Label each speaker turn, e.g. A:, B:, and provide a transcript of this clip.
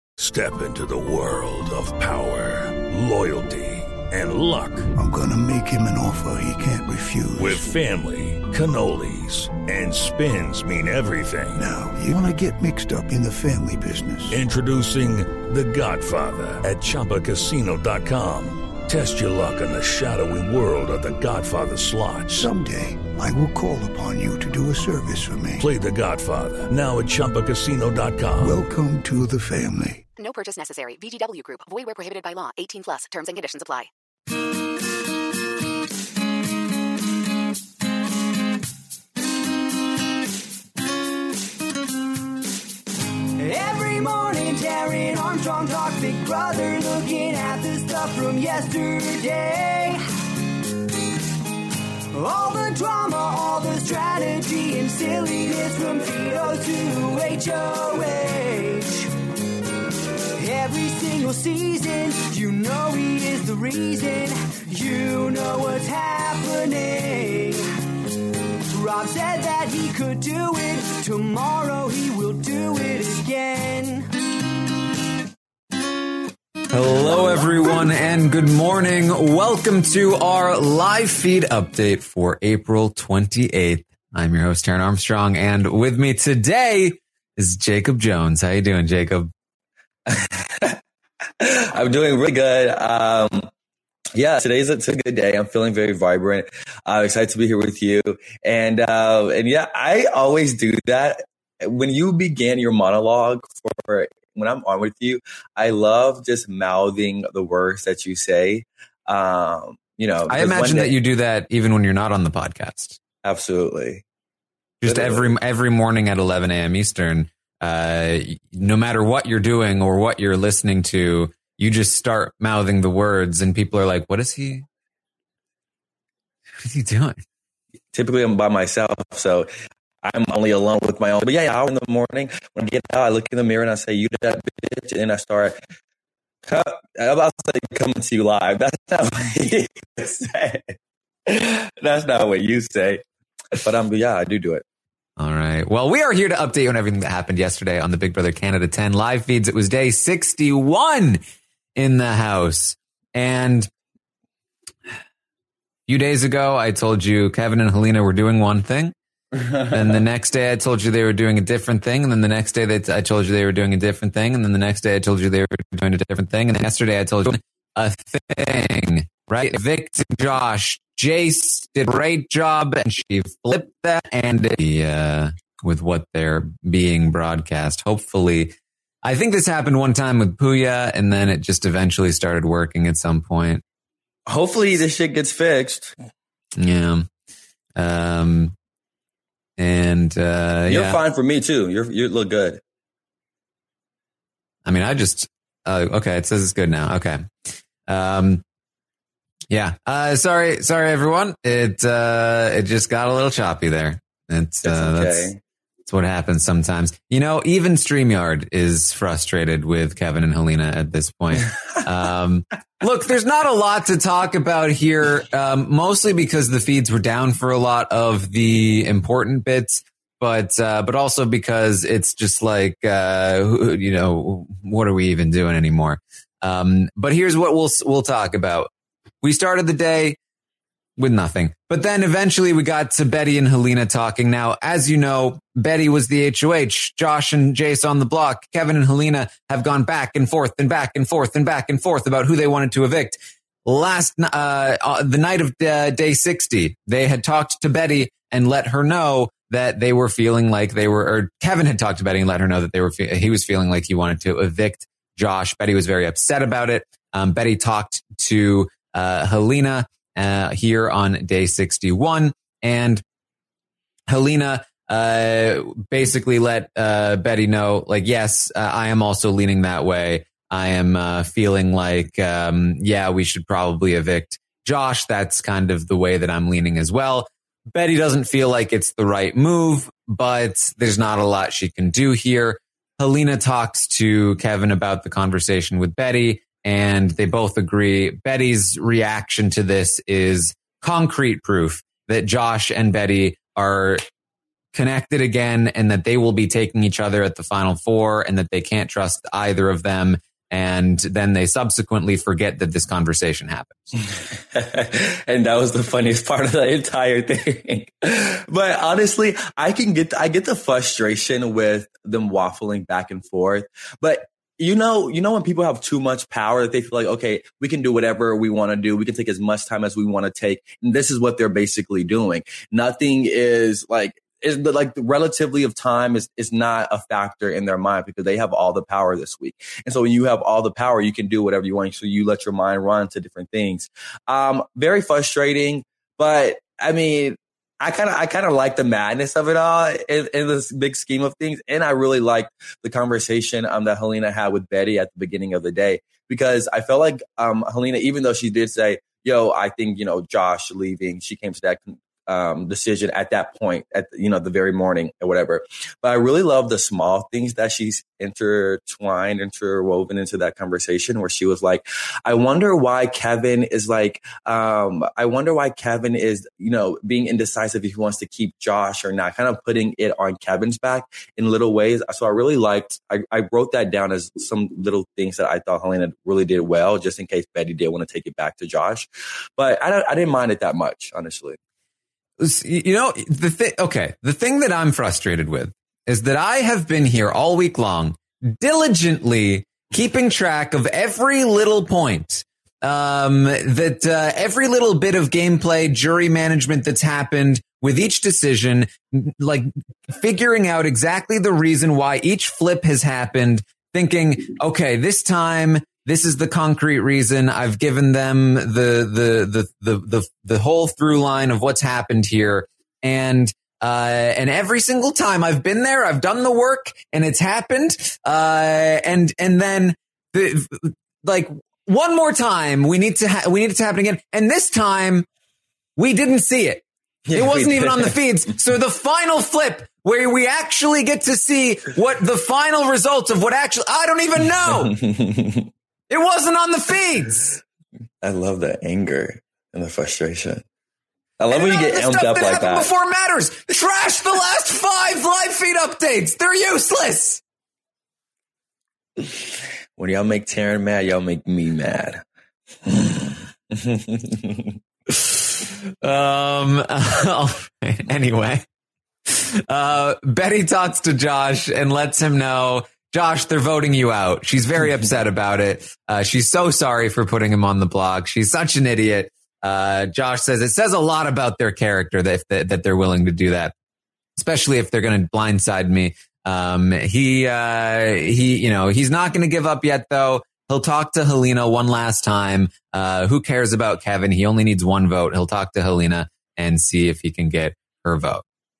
A: Step into the world of power, loyalty, and luck.
B: I'm gonna make him an offer he can't refuse.
A: With family, cannolis, and spins mean everything.
B: now, you wanna get mixed up in the family business.
A: Introducing The Godfather at ChumbaCasino.com. Test your luck in the shadowy world of The Godfather slot.
B: Someday, I will call upon you to do a service for me.
A: Play The Godfather now at ChumbaCasino.com.
B: Welcome to the family.
C: No purchase necessary. VGW Group. Void where prohibited by law. 18 plus. Terms and conditions apply.
D: Every morning, Taryn Armstrong talks Big Brother, looking at the stuff from yesterday. All the drama, all the strategy and silliness from veto to HOH. Every single season, you know he is the reason. You know what's happening. Rob said that he could do it. Tomorrow he will do it again.
E: Everyone, and good morning. Welcome to our live feed update for April 28th. I'm your host, Taryn Armstrong, and with me today is Jacob Jones. How you doing, Jacob?
F: I'm doing really good. Um, yeah, today's a, a good day. I'm feeling very vibrant. I'm excited to be here with you. And, uh, and yeah, I always do that. When you began your monologue for when I'm on with you, I love just mouthing the words that you say. Um, you know,
E: I imagine
F: one
E: that you do that even when you're not on the podcast.
F: absolutely.
E: Just
F: Literally.
E: every every morning at 11 a.m. Eastern, uh, no matter what you're doing or what you're listening to, you just start mouthing the words, and people are like, "What is he? What is he doing?"
F: Typically, I'm by myself, so I'm only alone with my own. But yeah, out in the morning when I get out, I look in the mirror and I say, "You did that bitch," and I start. I'm about to say coming to you live. That's not what you say. That's not what you say. But I'm yeah, I do do it.
E: All right. Well, we are here to update you on everything that happened yesterday on the Big Brother Canada 10 live feeds. It was day 61 in the house. And a few days ago, I told you Kevin and Helena were doing one thing. And the next day, I told you they were doing a different thing. And then the next day, they I told you they were doing a different thing. And then the next day, I told you they were doing a different thing. And then yesterday, I told you a thing, right? Victor, Josh, Jace did a great job, and she flipped that. And uh, with what they're being broadcast, hopefully, I think this happened one time with Puya, and then it just eventually started working at some point.
F: Hopefully, this shit gets fixed.
E: Yeah. Um. And uh,
F: You're
E: yeah.
F: fine for me too. You're you look good.
E: I mean, I just uh, okay. It says it's good now. Okay. Um. Yeah. Uh. Sorry. Sorry, everyone. It uh. It just got a little choppy there. It's,
F: It's
E: uh, that's,
F: okay.
E: That's what happens sometimes. You know, even Streamyard is frustrated with Kevin and Helena at this point. um. Look, there's not a lot to talk about here. Um. Mostly because the feeds were down for a lot of the important bits but uh, but also because it's just like uh, you know what are we even doing anymore? Um, but here's what we'll we'll talk about. We started the day with nothing, but then eventually we got to Betty and Helena talking. Now, as you know, Betty was the HOH. Josh and Jace on the block. Kevin and Helena have gone back and forth and back and forth and back and forth about who they wanted to evict. Last uh, uh, the night of uh, day sixty, they had talked to Betty and let her know that they were feeling like they were, or Kevin had talked to Betty and let her know that they were, fe- he was feeling like he wanted to evict Josh. Betty was very upset about it. Um, Betty talked to uh, Helena uh, here on day 61 and Helena uh, basically let uh, Betty know, like, yes, uh, I am also leaning that way. I am uh, feeling like, um, yeah, we should probably evict Josh. That's kind of the way that I'm leaning as well. Betty doesn't feel like it's the right move, but there's not a lot she can do here. Helena talks to Kevin about the conversation with Betty, and they both agree. Betty's reaction to this is concrete proof that Josh and Betty are connected again and that they will be taking each other at the final four and that they can't trust either of them. And then they subsequently forget that this conversation happens.
F: and that was the funniest part of the entire thing. but honestly, I can get, I get the frustration with them waffling back and forth. But you know, you know, when people have too much power, that they feel like, okay, we can do whatever we want to do. We can take as much time as we want to take. And this is what they're basically doing. Nothing is like, is like the relatively of time is is not a factor in their mind because they have all the power this week. And so when you have all the power, you can do whatever you want. So you let your mind run to different things. Um, very frustrating, but I mean, I kind of I kind of like the madness of it all in, in, this big scheme of things, and I really liked the conversation um, that Helena had with Betty at the beginning of the day because I felt like um, Helena, even though she did say, "Yo, I think you know Josh leaving," she came to that um, decision at that point, at you know the very morning or whatever. But I really love the small things that she's intertwined, interwoven into that conversation, where she was like, "I wonder why Kevin is like, um, I wonder why Kevin is, you know, being indecisive if he wants to keep Josh or not, kind of putting it on Kevin's back in little ways." So I really liked. I, I wrote that down as some little things that I thought Helena really did well, just in case Betty did want to take it back to Josh. But I, I didn't mind it that much, honestly.
E: You know, the thing, okay, the thing that I'm frustrated with is that I have been here all week long, diligently keeping track of every little point, um, that, uh, every little bit of gameplay, jury management that's happened with each decision, like figuring out exactly the reason why each flip has happened, thinking, okay, this time this is the concrete reason I've given them the, the, the, the, the, the whole through line of what's happened here. And, uh, and every single time I've been there, I've done the work and it's happened. Uh, and, and then the, like one more time, we need to, ha- we need it to happen again. And this time we didn't see it. Yeah, it wasn't even on the feeds. So the final flip where we actually get to see what the final result of what actually, I don't even know. It wasn't on the feeds.
F: I love the anger and the frustration. I love and when you get amped up like that.
E: Before matters. Trash the last five live feed updates. They're useless.
F: When y'all make Taryn mad, y'all make me mad.
E: um. Anyway, uh, Betty talks to Josh and lets him know Josh, they're voting you out. She's very upset about it. Uh, she's so sorry for putting him on the block. She's such an idiot. Uh, Josh says it says a lot about their character that, that, that they're willing to do that, especially if they're going to blindside me. Um, he, uh, he, you know, he's not going to give up yet though. He'll talk to Helena one last time. Uh, who cares about Kevin? He only needs one vote. He'll talk to Helena and see if he can get her vote.